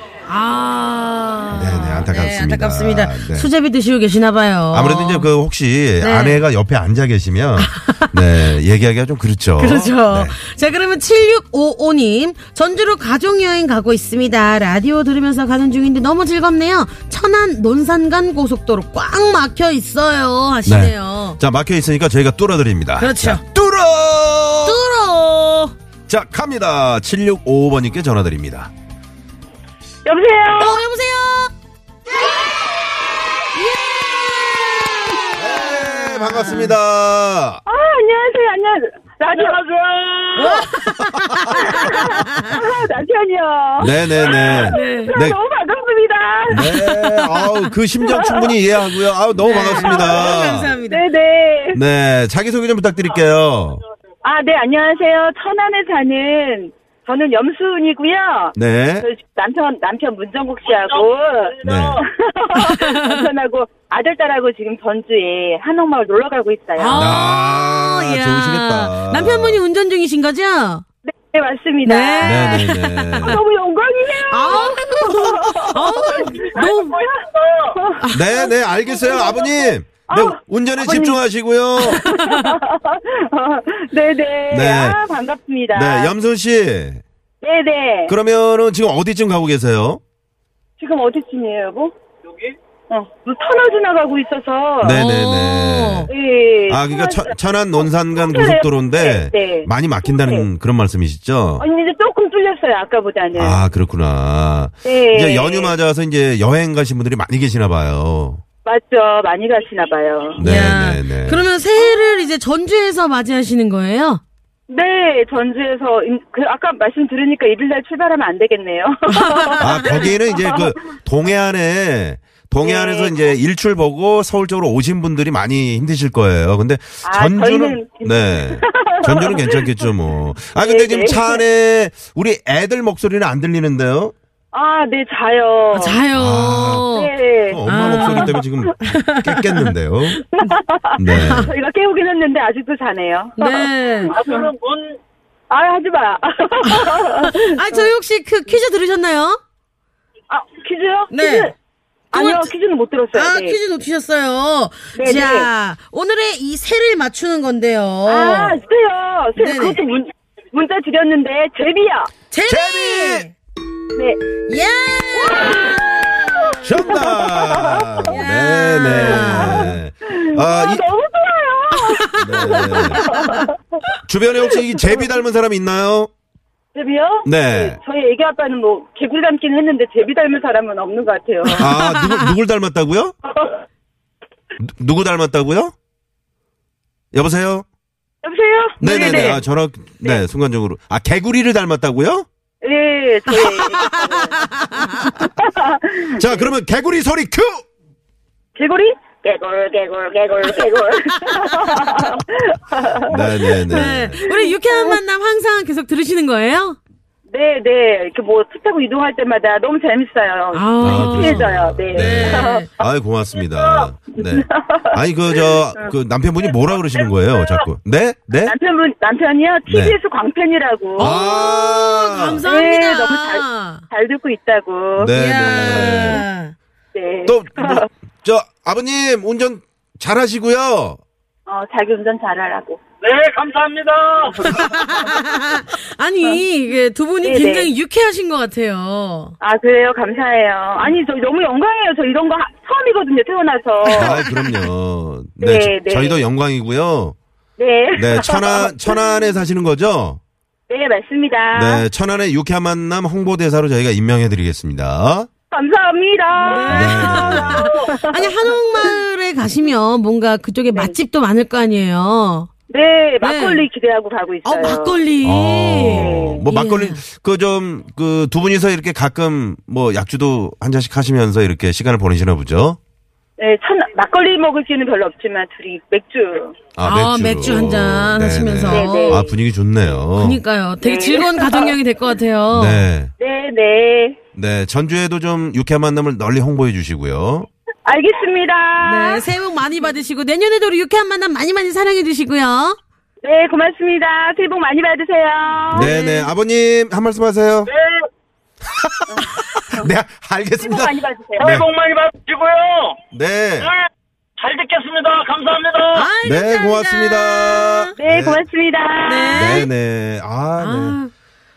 아. 네네, 안타깝습니다. 네, 안타깝습니다. 네. 수제비 드시고 계시나봐요. 아무래도 이제 그 혹시 네. 아내가 옆에 앉아 계시면 네 얘기하기가 좀 그렇죠. 그렇죠. 네. 자, 그러면 7655님. 전주로 가족여행 가고 있습니다. 라디오 들으면서 가는 중인데 너무 즐겁네요. 천안 논산간 고속도로 꽉 막혀 있어요. 하시네요. 자 막혀 있으니까 저희가 뚫어드립니다. 그렇죠. 자, 뚫어. 뚫어! 자 갑니다. 7655번님께 전화드립니다. 어, 여보세요? 예! 네, 반갑습니다. 아, 안녕하세요. 안녕하세요. 라디오. 아, 남편이요. 아, 네네네. 네. 너무 반갑습니다. 네. 아우 그 심정 충분히 이해하고요. 아우 너무 너무 반갑습니다. 감사합니다. 네네. 네 자기 소개 좀 부탁드릴게요. 아, 네, 안녕하세요. 천안에 사는, 저는 염수은이고요. 네. 저희 남편, 남편 문정국 씨하고. 네. 남편하고 아들, 딸하고 지금 전주에 한옥마을 놀러 가고 있어요. 아, 이야. 좋으시겠다. 남편분이 운전 중이신 거죠? 네, 맞습니다. 아, 네. 네네네. 너무 영광이에요. 아우, 아우, 너무. 네네 알겠어요 아버님. 네 운전에 집중하시고요. 네네. 네. 아, 반갑습니다. 네 염소 씨. 네네. 그러면은 지금 어디쯤 가고 계세요? 지금 어디쯤이에요, 여보? 여기? 어, 뭐 터널 지나가고 있어서. 네네네. 예. 네. 아, 그러니까 터널 천, 천안 논산간 네, 고속도로인데 네, 네. 어, 예. 많이 막힌다는 그런 말씀이시죠? 지나- 아니, 이제 조금 뚫렸어요, 아까보다는. 아, 그렇구나. 네. 이제 연휴 맞아서 이제 여행 가신 분들이 많이 계시나 봐요. 맞죠. 많이 가시나 봐요. 야, 네네네. 그러면 새해를 이제 전주에서 맞이하시는 거예요? 네, 전주에서, 인- 그 아까 말씀 들으니까 일일날 출발하면 안 되겠네요. 아, 거기는 이제 그 동해안에 동해안에서 네. 이제 일출 보고 서울 쪽으로 오신 분들이 많이 힘드실 거예요. 근데 아, 전주는 저희는 네. 전주는 괜찮겠죠, 뭐. 아, 근데 네, 지금 네. 차 안에 우리 애들 목소리는 안 들리는데요? 아, 네, 자요. 아, 자요. 네. 어, 엄마 아. 목소리 때문에 지금 깼겠는데요. 네. 저희가 깨우긴 했는데, 아직도 자네요. 네. 앞으로는 문. 아, 하지 마. 아, 저희 혹시 그 퀴즈 들으셨나요? 아, 퀴즈요? 네. 퀴즈? 아니요, 그건- 퀴즈는 못 들었어요. 아, 네. 퀴즈 놓치셨어요. 네, 자, 오늘의 이 새를 맞추는 건데요. 아, 있어요. 그- 네네. 그것도 문, 문자 드렸는데, 제비야. 제비! 네. 예! 정답! 네네. 아, 이, 너무 좋아요. 네. 주변에 혹시 이 제비 닮은 사람 있나요? 제비요? 그 네. 저희 애기 아빠는 뭐, 개굴 닮긴 했는데, 제비 닮은 사람은 없는 것 같아요. 아, 누구, 누굴 닮았다고요? 누, 누구 닮았다고요? 여보세요? 여보세요? 네네네. 네네. 아, 전화, 네, 순간적으로. 아, 개구리를 닮았다고요? 네, 저희 애기 아빠는. 자, 그러면 개구리 소리 큐! 개구리? 개굴, 개굴, 개굴, 개굴. 네네네. 네. 우리 유쾌한 만남 항상 계속 들으시는 거예요? 네, 네. 이렇게 뭐, 차 타고 이동할 때마다 너무 재밌어요. 아, 그래요? 신기해져요. 네. 네. 아이 고맙습니다. 네. 아니 그 저 그 남편분이 뭐라 그러시는 거예요, 자꾸. 네? 아! 네? 남편분, 남편이요? TBS 광팬이라고. 아. 감사합니다. 네, 너무 잘- 잘 듣고 있다고. 네, 네. 야. 네. 또저 아버님 운전 잘 하시고요. 어, 자기 운전 잘하라고. 네, 아니, 이게 두 분이 네네. 굉장히 유쾌하신 것 같아요. 아, 그래요? 감사해요. 아니, 저 너무 영광이에요. 저 이런 거 하- 처음이거든요, 태어나서. 아, 그럼요. 네, 네, 저- 네. 저희도 영광이고요. 네. 네, 천안 천안에 사시는 거죠? 네, 맞습니다. 네, 천안의 유쾌한 만남 홍보대사로 저희가 임명해드리겠습니다. 감사합니다. 아니 한옥마을에 가시면 뭔가 그쪽에 맛집도 많을 거 아니에요. 네, 막걸리 기대하고 가고 어 있어요. 막걸리. 어, 뭐 예. 막걸리 그 좀 그 두 분이서 이렇게 가끔 뭐 약주도 한 잔씩 하시면서 이렇게 시간을 보내시나 보죠. 네, 천, 막걸리 먹을 기회는 별로 없지만 둘이 맥주. 아, 맥주 한잔 하시면서. 네네. 아 분위기 좋네요. 그러니까요. 되게 네. 즐거운 가정형이 될 것 같아요. 네, 네, 네. 네 전주에도 좀 유쾌한 만남을 널리 홍보해 주시고요. 알겠습니다. 네, 네, 새해 복 많이 받으시고 내년에도 우리 유쾌한 만남 많이 많이 사랑해 주시고요. 네, 고맙습니다. 새해 복 많이 아, 받으세요. 네네 아버님 한 말씀 하세요. 네, 네 새해 복 알겠습니다. 많이 받으세요. 네. 새해 복 많이 받으시고요. 네, 네, 잘 듣겠습니다. 감사합니다. 아이, 네 감사합니다. 고맙습니다. 네, 고맙습니다. 네. 네네 아 아,